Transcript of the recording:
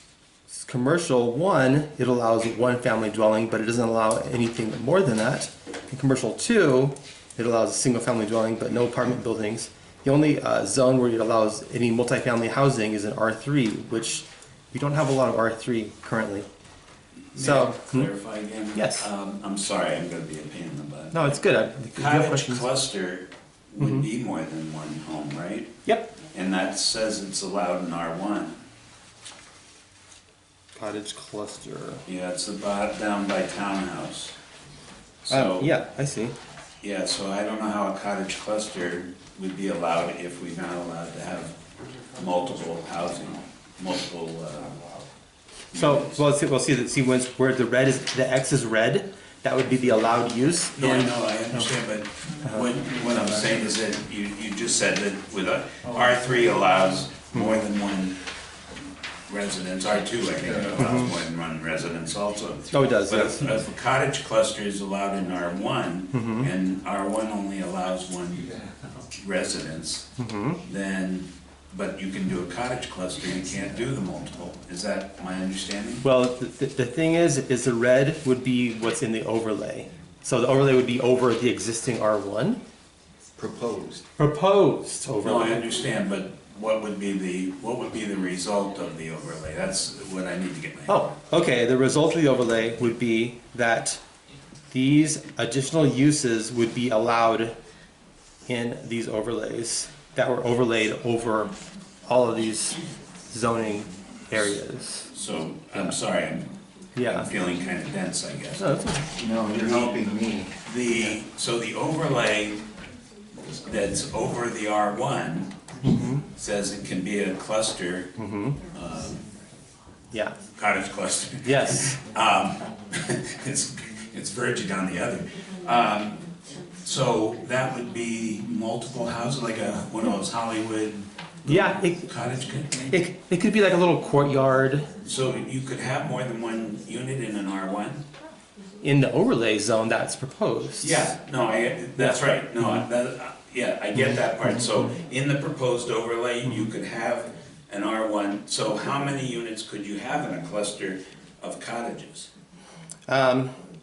it's commercial one, it allows one family dwelling, but it doesn't allow anything more than that. In commercial two, it allows a single family dwelling, but no apartment buildings. The only uh, zone where it allows any multifamily housing is in R3, which we don't have a lot of R3 currently. May I So, hmm? clarify again? Yes. Um, I'm sorry, I'm gonna be a pain in the butt. no, it's good. I- if you have questions- Cottage Mm-hmm. cluster would be more than one home, right? Yep. And that says it's allowed in R1. Cottage cluster. Yeah, it's about down by townhouse. Uh, So, yeah, I see. yeah, so I don't know how a cottage cluster would be allowed if we're not allowed to have multiple housing, multiple, uh. So, units. well, see, well, see, the- see, once where the red is, the X is red, that would be the allowed use. No, I in- know, I understand, but what, what I'm saying is that you, you just said that with a, R three allows more than one residence, R two, I think, allows more than one residence also. Oh, it does, But yes. if- if a cottage cluster is allowed in R one, and R one only allows one residence, then, but you can do a cottage cluster, you can't do the multiple, is that my understanding? Well, the, the the thing is, is the red would be what's in the overlay. So the overlay would be over the existing R1 proposed. proposed No, I overlay. understand, but what would be the, what would be the result of the overlay? That's what I need to get my. Oh, okay, the result of the overlay would be that these additional uses would be allowed in these overlays that were overlaid over all of these zoning areas. So, I'm sorry, I'm I'm Yeah. Mm-hmm. feeling kind of dense, I guess. No, that's- No, you're helping me. The, so the overlay that's over the R1 Mm-hmm. says it can be a cluster, Yeah, cottage cluster. yes, It's, it's verging on the other. Um, So that would be multiple houses, like a, one of those Hollywood yeah, it, cottage. con- it, it could be like a little courtyard So you could have more than one unit in an R1? in the overlay zone that's proposed. Yeah, no, I, that's right, no, I- that, uh, yeah, I get that part, so in the proposed overlay, you could have an R one, so how many units could you have in a cluster of cottages? Um,